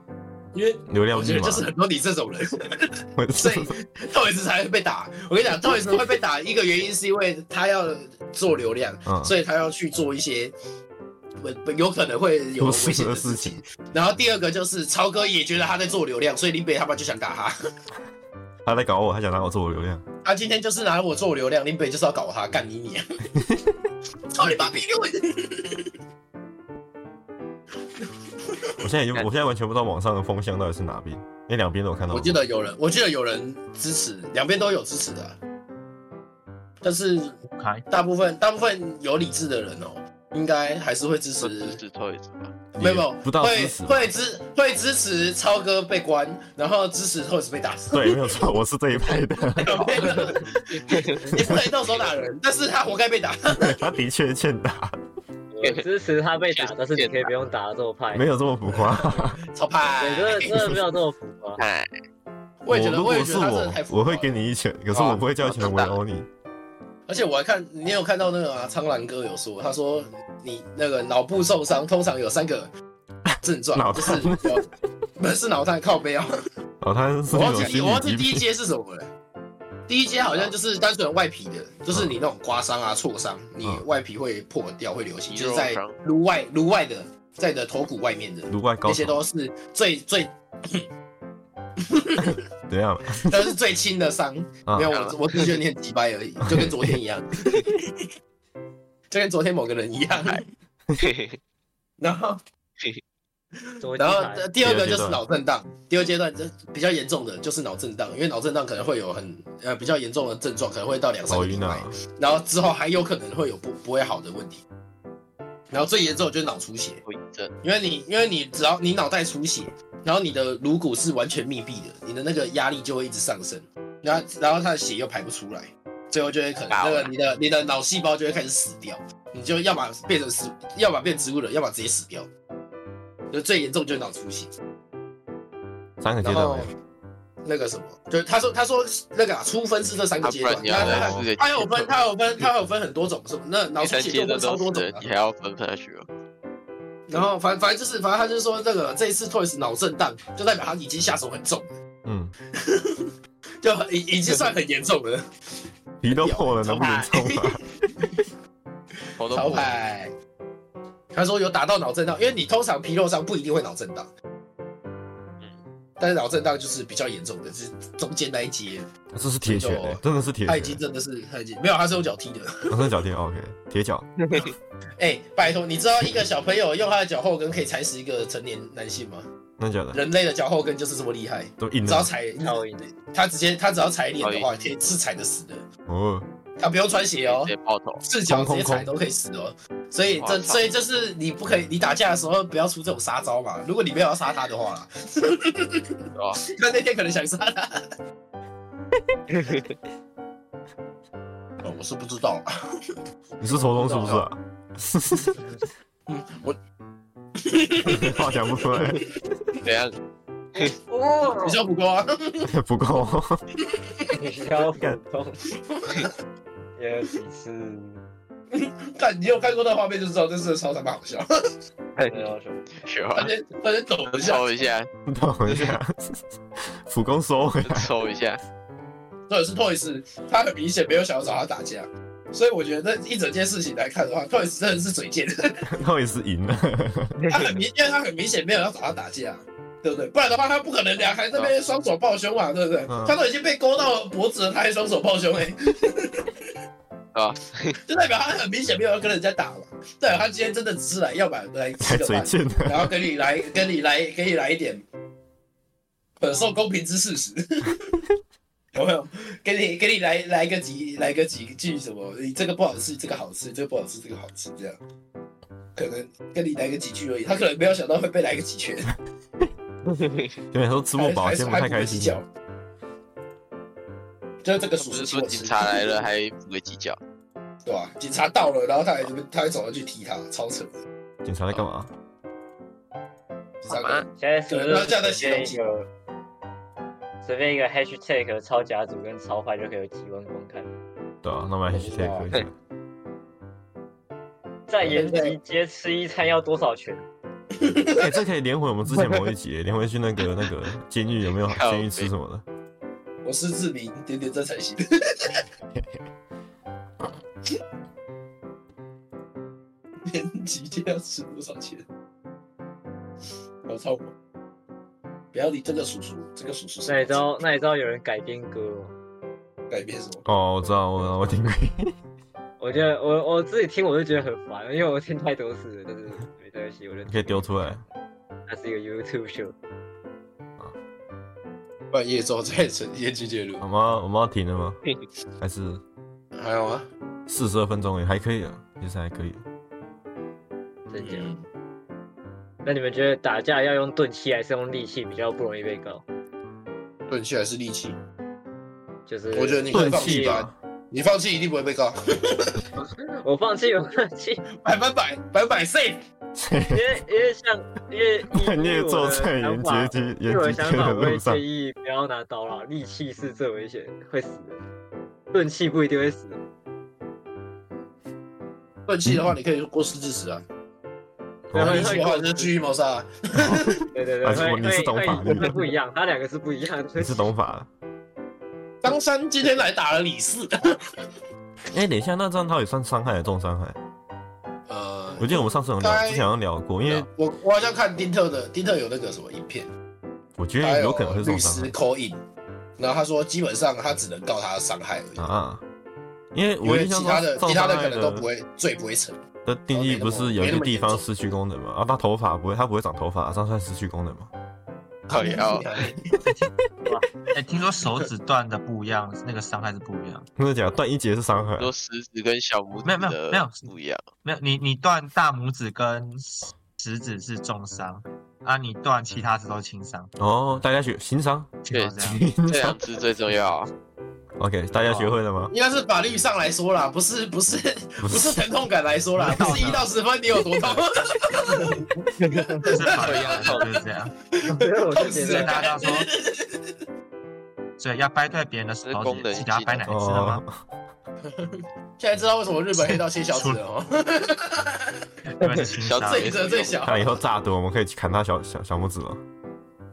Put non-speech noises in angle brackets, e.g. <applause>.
因为流量我觉密得码就。是很多你这种人，我所以 Toys 才会被打。我跟你讲，Toys 会被打，一个原因是因为他要做流量，嗯所以他要去做一些不不有可能会有不危适险合的的事事情情。，然后第二个就是超哥也觉得他在做流量，所以林北他妈就想打他。他在搞我，他想拿我做我流量。他啊今天就是拿我做流量，林北就是要搞他，干 <laughs> 你你！操你妈逼！我我现在已经，我现在完全不知道网上的风向到底是哪边，因为两边都有看到。我记得有人，我记得有人支持，两边都有支持的啊、但是 <laughs> 开大部分大部分有理智的人哦，应该还是会支持说，只是偷一次吧。没有没有不到会支持吧会支会支持超哥被关，然后支持 Toys 被打死。 <laughs> 对，没有错，我是这一派的。你不能动手打人，但是他活该被打。他的确欠打，我支持他被打，但是你可以不用打得这么派。没有这么浮夸。超派对，真的真的没有这么浮啊夸。哎， <laughs> 我也觉得，如我果也觉是得他真的太我，浮夸我了啊会给你一拳，可是我不会叫一群人围殴你。而且我还看，你有看到那个嗯啊，苍兰哥有说，他说你那个脑部受伤，通常有三个症状，脑就瘫是有不是脑瘫，靠背啊，哦，他 <laughs> 是我忘有记心我理忘记第疾一病。阶是什么了。第一阶好像就是单纯外皮的，就是你那种刮伤啊、挫伤，你嗯外皮会破掉、会流血，肌就是肉在伤颅外、颅外的，在你的头骨外面的，颅外高那些潮，都是最最，怎样？但是最轻的伤。 <laughs> 啊没有，我我只是觉得你很急掰而已，就跟昨天一 <laughs> 样，就跟昨天某个人一样。嘿嘿然后怎么然后精彩呃第二个就是第二阶段脑震荡，第二阶段这比较严重的就是脑震荡，因为脑震荡可能会有很呃比较严重的症状，可能会到两三好个礼晕拜，啊！然后之后还有可能会有不不会好的问题。然后最严重的就是脑出血，后遗症，因为你因为你只要你脑袋出血，然后你的颅骨是完全密闭的，你的那个压力就会一直上升，然后然后他的血又排不出来，最后就会可能那爆个了你的你的脑细胞就会开始死掉，你就要么变成死，要么变植物人，要么直接死掉。就最严重就是脑出血。三个阶然段后没有，那个什么，就是他说他说那个啊，初分是这三个啊，阶不段然，你那要来他在那世界他有分，他有分，他有分很多种，是吧？那脑第出三血阶就的分超都多种是的，啊你还要分下去哦。然后反反正就是反正他就是说这个这一次 Toys 脑震荡，就代表他已经下手很重，嗯，就已已经算很严重了。皮都破了，能不啊严重吗？我都超不会牌，他说有打到脑震荡，因为你通常皮肉伤不一定会脑震荡，但是脑震荡就是比较严重的，是中间那一阶， <laughs> 这是铁拳欸就真的是铁他已经拳，哦真的是他已经没有，他是用脚踢的。 <laughs> 我是脚垫 OK，铁脚，哎、拜托，你知道一个小朋友用他的脚后跟可以踩死一个成年男性吗？那假的人类的脚后跟就是这么厉害，都硬只要的哦踩超硬的，他直接他只要踩脸的话，可以是踩得死的，哦，他不用穿鞋哦直。接爆头。赤脚直接踩都可以死哦。所以这哇操所以就是你不可以，你打架的时候不要出这种杀招嘛。如果你没有要杀他的话啦，吧 <laughs> 他那天可能想杀他。哦我是不知道啦，你是仇中是不是啊？嗯，我 <laughs> 话讲不出来，怎样？哦比，较不够啊。 <laughs> 不够，哦 <laughs> <laughs> 小感动， <laughs> 也几次，但你有看过那画面就知道，这是超他妈好笑。学他完先他先抖一下，抽一下，等一下，辅攻收回来，抽一下，或者是 Toys，他很明显没有想要找他打架。所以我觉得这一整件事情来看的话，Toys 真的是嘴贱。那也是赢了， <laughs> 他很明，因为他很明显没有要找他打架，对不对？不然的话，他不可能俩还在那边双手抱胸嘛，对不对？嗯他都已经被勾到脖子了，他还双手抱胸、欸，啊， <laughs> 就代表他很明显没有要跟人家打嘛。对，他今天真的只是来要买来才吃个嘴饭，贱的，然后跟你来，跟你来，跟你来一点本受公平之事实， <laughs> 有没有？给你给你来来个几来个几句什么？你这个不好吃，这个好吃，这个不好吃，这个好吃，这样。可能跟你来个几句而已，他可能没有想到会被来个几拳，对，说吃不饱，还先不太开心。。啊还还不会计较就是这个不属实是请说我吃警察来了还补个 <laughs> 几脚？对吧、警察到了，然后他还他还走上去踢他，超扯。警察在干嘛？警察干现在是不对那这样的是随便一形个随便一个 hashtag 超甲组跟超坏就可以有几万观看？对啊，那我们来 hashtag 一下。在延吉街吃一餐要多少钱？哎、这可以连回我们之前某一集耶，连回去那个那个监狱有没有靠监狱吃什么的？我是志明，点点这才行。年级这要吃多少钱？我操！不要理这个叔叔，这个叔叔是那你知道那你知道有人改编歌哦吗？改变什么？哦，我知道，我我听过。 <laughs> 我觉得我我自己听我就觉得很烦，因为我听太多次了，但是没关系，我就你可以丢出来。它是一个 YouTube show，半夜之后再整夜去介入我，们要我们要停了吗？还是还有吗？四十二分钟也还可以啊，其实还可以。真假？嗯那你们觉得打架要用钝器还是用力气比较不容易被告？钝器还是利器？就是我觉得你可以钝放器弃吧吧，，你放弃一定不会被告，我放弃我放弃， <laughs> 百分百百分百 safe。因为因为像因 <laughs> 为半夜坐在沿沿街街因为我的沿街想街法，的我会路上哦建，议不要拿刀啦，利器是最危险，会死的。钝器不一定会死，钝器的话，你可以过失致死啊；对利会器会的话就是蓄意谋杀啊。对对还对，啊是会我你是懂法律会的会不一样，它两个是不一样的。你是懂法的。张三今天来打了李四，哎、等一下，那这样到底算伤害还是重伤害？呃我记得我们上次有聊，该之前好像聊过，因为我我好像看丁特的，丁特有那个什么影片，我觉他得有可能会律重师伤 call in，然后他说基本上他只能告他伤害而已，害啊。因为因我为印象其中他的重其他伤的害可能的都不会罪不会成。的定义不是有一个地方失去功能吗？啊，他头发不会，他不会长头发，这啊样算失去功能吗？靠腰，哎，听说手指断的不一样，那个伤害是不一样。真的假的？断一节是伤害啊你，说食指跟小拇指没有没有没有的不一样，没有，你你断大拇指跟食指是重伤，啊，你断其他指都轻伤，哦，大家学情商，听到这样。情这商两只最重要啊。 ，OK，大家学会了吗？ <laughs> 应该是法律上来说啦，不是不是不不是疼痛感来说啦，不是一到十分你有 <laughs> 多痛，就是法律来说就是这样。<laughs> <laughs> 所以我就痛死觉啊了所以得，大家都说，所以要掰断别人的手这是功指，能其他性掰的哪一只了哦吗？，现在知道为什么日本黑道切小指 <laughs> 了哦，因为是轻小伤指，最折最小，看以后炸毒，我们可以去砍他小小小拇指了。